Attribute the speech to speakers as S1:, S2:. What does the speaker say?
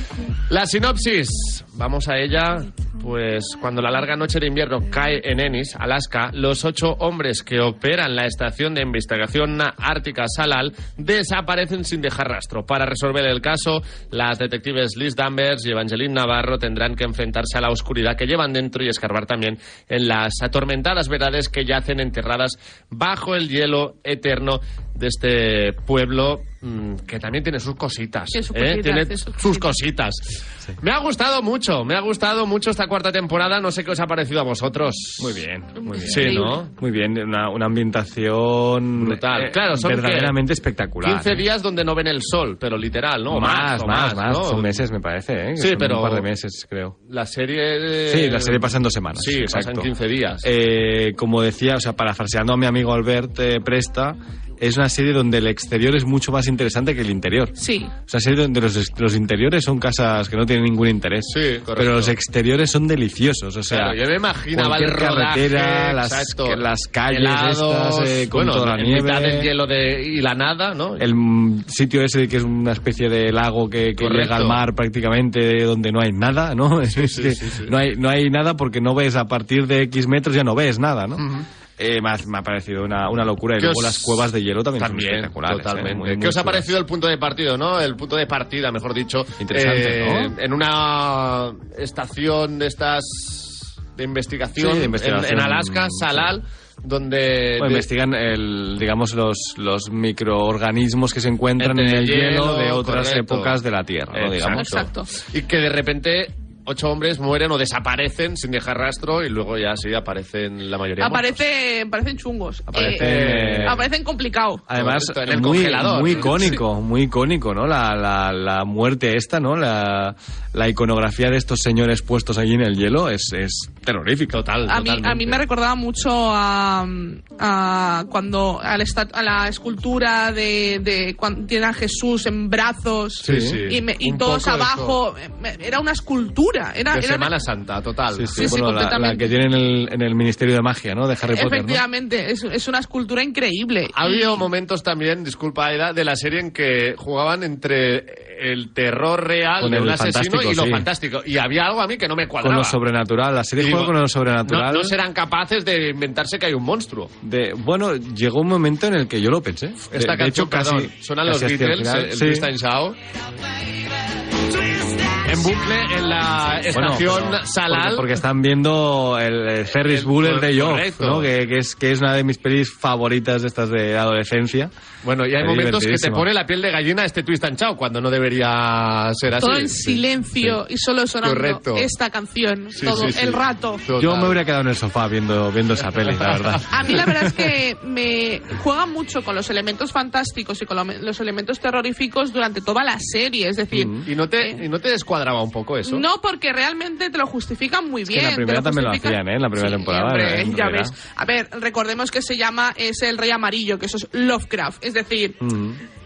S1: La sinopsis, vamos a ella. Pues cuando la larga noche de invierno cae en Ennis, Alaska, los ocho hombres que operan la estación de investigación Comisión Ártica Salal desaparecen sin dejar rastro. Para resolver el caso, las detectives Liz Danvers y Evangeline Navarro tendrán que enfrentarse a la oscuridad que llevan dentro y escarbar también en las atormentadas verdades que yacen enterradas bajo el hielo eterno de este pueblo mm, que también tiene sus cositas.
S2: Tiene sus
S1: ¿eh?
S2: cositas,
S1: Tiene
S2: tiene sus
S1: sus
S2: cositas.
S1: cositas. Me ha gustado mucho, me ha gustado mucho esta cuarta temporada. No sé qué os ha parecido a vosros.
S3: Muy bien, muy bien.
S1: Sí, ¿no?
S3: Muy bien, una, una ambientación
S1: Brutal.
S3: eh,
S1: Claro, son
S3: verdaderamente
S1: que
S3: espectacular.
S1: 15
S3: ¿eh?
S1: días donde no ven el sol, pero literal, ¿no? O
S3: más,
S1: o
S3: más, más,
S1: ¿no?
S3: Son meses, me parece, ¿eh?
S1: Sí,
S3: Son
S1: pero-
S3: Un par de meses, creo.
S1: La serie...
S3: Sí, la serie pasa en dos semanas.
S1: Sí, pasa en
S3: exacto.
S1: 15 días.
S3: Eh, como decía, o sea, parafraseando a mi amigo Albert eh, Presta, es una serie donde el exterior es mucho más interesante que el interior.
S2: Sí.
S3: Es una serie donde los, los interiores son casas que no tienen ningún interés.
S1: Sí, correcto.
S3: Pero los exteriores son deliciosos. O sea,
S1: Claro, yo me imaginaba el
S3: cualquier
S1: rodaje,
S3: carretera, las,
S1: exacto,
S3: que- las calles
S1: helados,
S3: estas, eh, con
S1: bueno,
S3: toda la
S1: en
S3: nieve.
S1: mitad del hielo de, y la nada, ¿no?
S3: El mm, sitio ese que es una especie de lago que, que
S1: Pues- Correcto.
S3: llega al mar prácticamente donde no hay nada, ¿no? Es que
S1: sí, sí.
S3: No, hay, no hay nada porque no ves a partir de X metros ya no ves nada, ¿no? Eh, me, ha, me ha parecido una, una locura. Y
S1: ¿Qué
S3: luego
S1: os-
S3: las cuevas de hielo también, son espectaculares. ¿eh?
S1: Totalmente.
S3: Muy,
S1: ¿Qué
S3: muy
S1: os ha
S3: chulas.
S1: parecido el punto de partido, no? El punto de partida, mejor dicho. eh,
S3: Interesante, ¿no?
S1: En una estación de estas de investigación,
S3: Sí, de
S1: en-
S3: investigación,
S1: En, Alaska,
S3: sí.
S1: Salal, donde...
S3: Bueno,
S1: de-
S3: investigan el, digamos los, los microorganismos que se encuentran en
S1: Entre
S3: el
S1: hielo,
S3: hielo, de otras
S1: correcto.
S3: épocas de la Tierra, ¿no?
S1: Exacto.
S3: digamos.
S2: Exacto.
S1: Y que de repente ocho hombres mueren o desaparecen sin dejar rastro y luego ya sí aparecen la mayoría.
S2: Aparece, parecen chungos.
S3: Aparece-
S2: Eh, aparecen complicado.
S3: Además,
S1: Correcto, en el
S3: muy,
S1: congelador.
S3: muy icónico, muy icónico, ¿no? La, la, la muerte esta, ¿no? La, la iconografía de estos señores puestos allí en el hielo es, es terrorífica. Total,
S2: A mí, a mí me recordaba mucho a, a cuando a la, esta- a la escultura de, de cuando tiene a Jesús en brazos
S3: Sí, sí.
S2: y, me- y
S1: Un
S2: todos
S1: poco de
S2: abajo. Me- Era una escultura. Era,
S1: De
S2: era una-
S1: Semana Santa, total.
S3: Sí, sí,
S2: sí,
S3: bueno, la- la,
S2: completamente.
S3: que tienen en el, en el Ministerio de Magia, ¿no? De Harry Potter, ¿no?
S2: efectivamente, es, es una escultura increíble.
S1: Ha habido
S2: Y-
S1: momentos también, disculpa Aida, de la serie en que jugaban entre el terror real
S3: Con
S1: de
S3: el
S1: un asesino
S3: fantástico,
S1: y lo
S3: sí.
S1: fantástico. Y había algo a mí que no me
S3: Con
S1: cuadraba.
S3: lo sobrenatural, la serie
S1: Digo,
S3: juega con lo sobrenatural.
S1: No, no serán capaces de inventarse que hay un monstruo.
S3: De- bueno, llegó un momento en el que yo lo pensé. De-
S1: Esta
S3: de,
S1: canción,
S3: hecho, casi,
S1: perdón, suenan
S3: casi
S1: los
S3: hacia el
S1: Beatles, eh,
S3: final,
S1: el
S3: sí.
S1: Twist and Shout. En bucle en la
S3: Bueno,
S1: estación
S3: pero-
S1: Salal.
S3: Porque, porque están viendo el, eh, Ferris
S1: El-
S3: Bueller de Yo,
S1: correcto.
S3: ¿no? que, que es, que es una de mis pelis favoritas de estas de adolescencia.
S1: Bueno, y hay
S3: Es
S1: momentos que te
S3: divertidísima.
S1: pone la piel de gallina este Twist and Shout cuando no debería ser así.
S2: todo en silencio y solo sonando
S1: Correcto.
S2: esta canción
S1: Sí,
S2: todo
S1: sí, sí.
S2: el rato.
S1: Total.
S3: Yo me hubiera quedado en el sofá viendo, viendo esa peli, la verdad.
S2: A mí la verdad es que me juega mucho con los elementos fantásticos y con lo- los elementos terroríficos durante toda la serie. Es decir,
S1: Mm, ¿Y no, te, ¿Y no te descuadraba un poco eso?
S2: no porque realmente te lo justifican muy
S3: que
S2: bien.
S3: en la
S2: te
S3: primera también lo
S2: justifican-
S3: hacían, ¿eh? En la primera
S2: Sí,
S3: temporada, ¿eh?
S2: hombre,
S3: en
S2: ya
S3: realidad.
S2: ves. A ver, recordemos que se llama es el Rey Amarillo, que eso es Lovecraft. Es decir,
S3: Mm.